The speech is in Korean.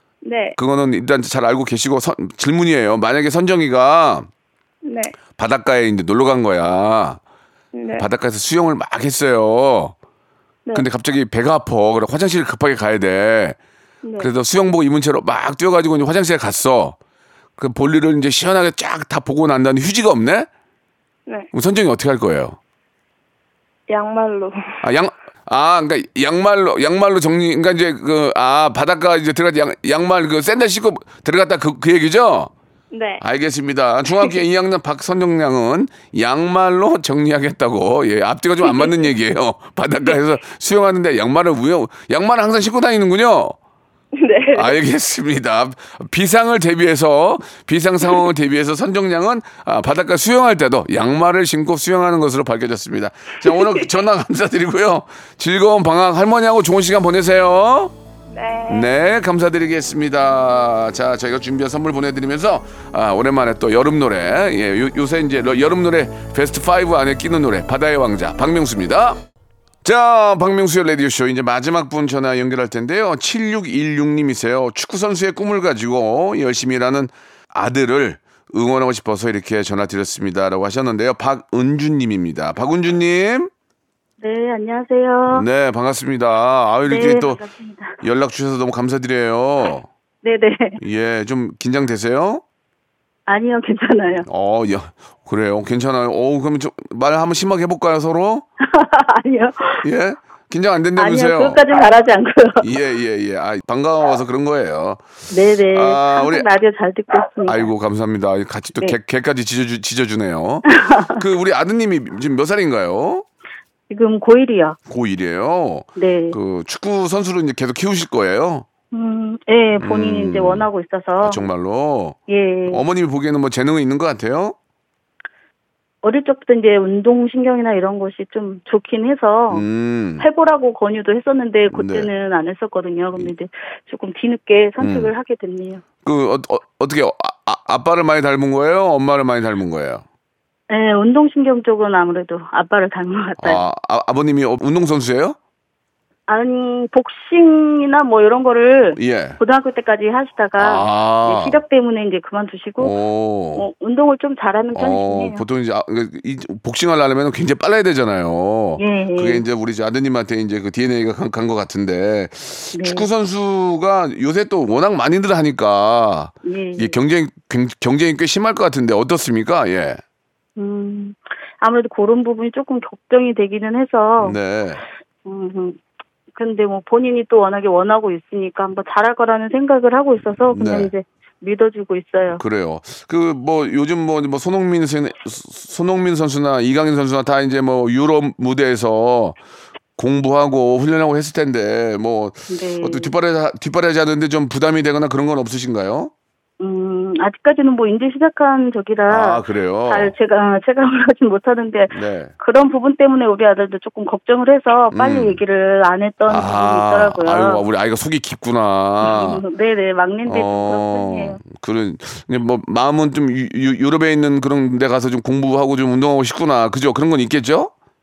네. 그거는 일단 잘 알고 계시고 선- 질문이에요. 만약에 선정이가 그 네. 바닷가에 이제 놀러 간 거야. 네. 바닷가에서 수영을 막 했어요. 네. 근데 갑자기 배가 아파. 그래 화장실 급하게 가야 돼. 네. 그래서 수영복 입은 채로 막 뛰어가지고 이제 화장실에 갔어. 그 볼일을 이제 시원하게 쫙 다 보고 난 다음에 휴지가 없네. 네. 그럼 선정이 어떻게 할 거예요? 양말로. 아, 양, 아, 그러니까 양말로 양말로 정리. 그러니까 이제 그 아 바닷가 이제 들어가 양 양말 그 샌들 신고 들어갔다 그 그 얘기죠? 네. 아, 알겠습니다. 중학교 2학년 박선정 양은 양말로 정리하겠다고. 예, 앞뒤가 좀 안 맞는 얘기예요. 바닷가에서 수영하는데 양말을 우영 양말을 항상 신고 다니는군요. 네. 아- 알겠습니다. 비상을 대비해서 비상 상황을 대비해서 선정량은 아, 바닷가 수영할 때도 양말을 신고 수영하는 것으로 밝혀졌습니다. 자, 오늘 전화 감사드리고요. 즐거운 방학 할머니하고 좋은 시간 보내세요. 네. 네, 감사드리겠습니다. 자, 저희가 준비한 선물 보내드리면서 아, 오랜만에 또 여름 노래 예, 요, 요새 이제 러- 여름 노래 베스트 5 안에 끼는 노래 바다의 왕자 박명수입니다. 자, 박명수의 라디오쇼 이제 마지막 분 전화 연결할 텐데요. 7616님이세요. 축구선수의 꿈을 가지고 열심히 일하는 아들을 응원하고 싶어서 이렇게 전화 드렸습니다. 라고 하셨는데요. 박은주님입니다. 박은주님. 네, 안녕하세요. 네, 네, 반갑습니다. 아유, 이렇게 그 또 반갑습니다. 연락 주셔서 너무 감사드려요. 네네. 예, 좀 긴장되세요? 아니요, 괜찮아요. 어, 야, 그래요. 괜찮아요. 어, 그럼 좀 말 한번 심하게 해볼까요, 서로? 아니요. 예? 긴장 안 아니요, 된다면서요? 그것까지 바라지 않고요. 예, 예, 예. 아, 반가워서 그런 거예요. 네네. 아, 항상 우리- 라디오 잘 듣고 있습니다. 아이고, 감사합니다. 같이 또 네. 개, 개까지 지져주, 지져주네요. 그, 우리 아드님이 지금 몇 살인가요? 지금 고1이요. 고1이에요. 네. 그, 축구 선수로 이제 계속 키우실 거예요? 음, 예, 본인이 음. 이제 원하고 있어서. 아, 정말로 예. 어머님이 보기에는 뭐 재능이 있는 것 같아요. 어릴 적부터 이제 운동신경이나 이런 것이 좀 좋긴 해서. 음. 네. 해보라고 권유도 했었는데 그때는 안 했었거든요. 음. 근데 이제 조금 뒤늦게 선택을 하게 됐네요. 그 어, 어, 떻게 아, 아빠를 많이 닮은 거예요? 엄마를 많이 닮은 거예요? 네, 운동신경 쪽은 아무래도 아빠를 닮은 것 같아요. 아, 아, 버님이 운동 선수예요? 아. 니 복싱이나 뭐 이런 거를 예. 고등학교 때까지 하시다가 아. 이제 네. 시력 때문에 이제 그만두시고 오. 어, 운동을 좀 잘하는 어, 편이시네요. 보통 이제 아, 그, 이, 복싱을 하려면 굉장히 빨라야 되잖아요. 예, 예. 그게 이제 우리 이제 아드님한테 이제 그 DNA가 간 것 같은데 네. 축구 선수가 요새 또 워낙 많이들 하니까 예. 이 경쟁 경- 경쟁이 꽤 심할 것 같은데 어떻습니까? 예. 음, 아무래도 그런 부분이 조금 걱정이 되기는 해서 네. 음, 음. 근데 뭐 본인이 또 워낙에 원하고 있으니까 한번 잘할 거라는 생각을 하고 있어서 그냥 네. 이제 믿어주고 있어요. 그래요. 그 뭐 요즘 뭐, 뭐 손흥민 선 손흥민 선수나 이강인 선수나 다 이제 뭐 유럽 무대에서 공부하고 훈련하고 했을 텐데 뭐 네. 어떻게 뒷발에 뒷발에 하는데 좀 부담이 되거나 그런 건 없으신가요? 음, 아직까지는 뭐 이제 시작한 아 적이라 그래요. 잘 제가 체감을 하진 못하는데 네. 그런 부분 때문에 우리 아들도 조금 걱정을 해서 빨리 음. 얘기를 안 했던 아, 부분이 아유, 있더라고요. 우리 아이가 속이 깊구나. 어, 네네 막내인데 좀 그렇군요. 그런 근데 뭐 마음은 좀 유, 유- 유럽에 있는 그런 데 가서 좀 공부하고 좀 운동하고 싶구나. 그죠? 그런 건 있겠죠?